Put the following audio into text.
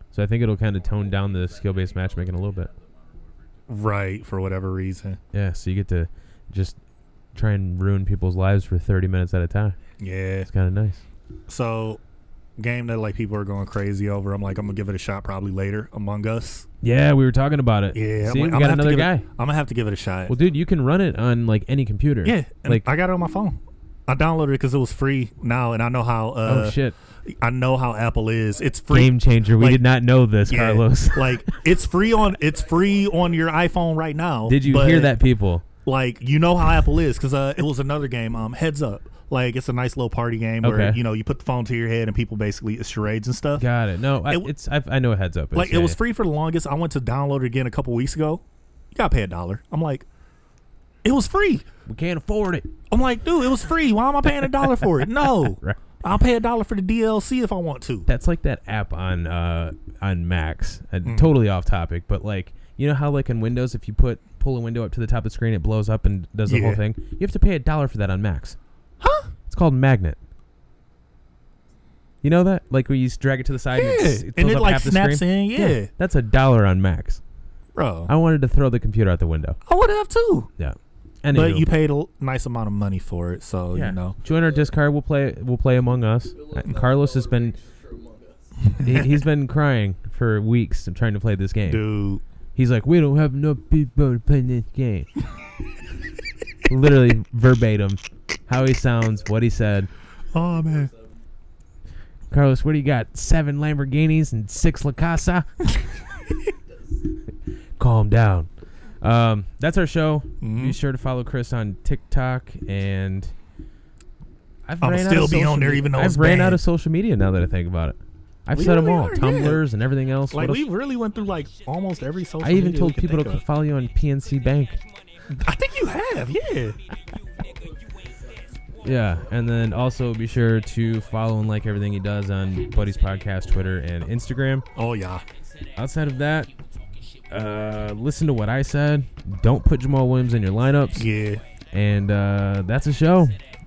So I think it'll kind of tone down the skill based matchmaking a little bit. Right. For whatever reason. Yeah, so you get to just try and ruin people's lives for 30 minutes at a time. Yeah. It's kind of nice. So, game that like people are going crazy over. I'm like, I'm gonna give it a shot probably later. Among Us. Yeah, we were talking about it. See, Yeah. I'm like, we I'm got gonna have to another give it- guy. I'm gonna have to give it a shot. Well, dude, you can run it on like any computer. yeah. And like I got it on my phone. I downloaded it because it was free now, and I know how. Uh, oh shit, I know how Apple is. It's free. game changer. We like- did not know this, Yeah, Carlos. like it's free on it's free on your iPhone right now. did you but- hear that, people? like you know how Apple is because uh, it was another game. Um, Heads Up, like it's a nice little party game where Okay. you know you put the phone to your head and people basically it's charades and stuff. Got it. No, I, It w- it's I, I know a heads up. like It's- it was yeah. free for the longest. I went to download it again a couple weeks ago. You gotta pay a dollar. I'm like, it was free. We can't afford it. I'm like, dude, it was free. Why am I paying a dollar for it? No, Right. I'll pay a dollar for the DLC if I want to. That's like that app on uh on Macs. Uh, Mm-hmm. Totally off topic, but like you know how like in Windows, if you put pull a window up to the top of the screen, it blows up and does the whole Yeah. thing. You have to pay a dollar for that on Macs. Huh? It's called Magnet. You know that? Like when you just drag it to the side, and, Yeah, it's, it and fills it, up like, half the snaps screen. in, yeah. that's a dollar on Macs. Bro, I wanted to throw the computer out the window. I would have too. Yeah. And But you paid a l- nice amount of money for it, so you know. Join our Discord. We'll play. We'll play Among Us. Uh, Carlos has been For Among Us. he, he's been crying for weeks trying to play this game. Dude, He's like, we don't have enough people to play this game. Literally verbatim, how he sounds, what he said. oh man, Carlos, what do you got? Seven Lamborghinis and six La Casa. Calm down. Um, that's our show. Mm-hmm. Be sure to follow Chris on TikTok and. I've I'ma ran out still of be social on there me- even though I've it's ran out banned. of social media now that I think about it. I've We said them really all, are, yeah. Tumblers and everything else. like What we else? really went through like almost every social. I even media told we could people think to of. follow you on PNC Bank. I think you have, yeah. Yeah, and then also be sure to follow and like everything he does on Buddy's podcast, Twitter, and Instagram. Oh yeah. Outside of that, uh, listen to what I said. Don't put Jamal Williams in your lineups. Yeah. And uh, that's a show.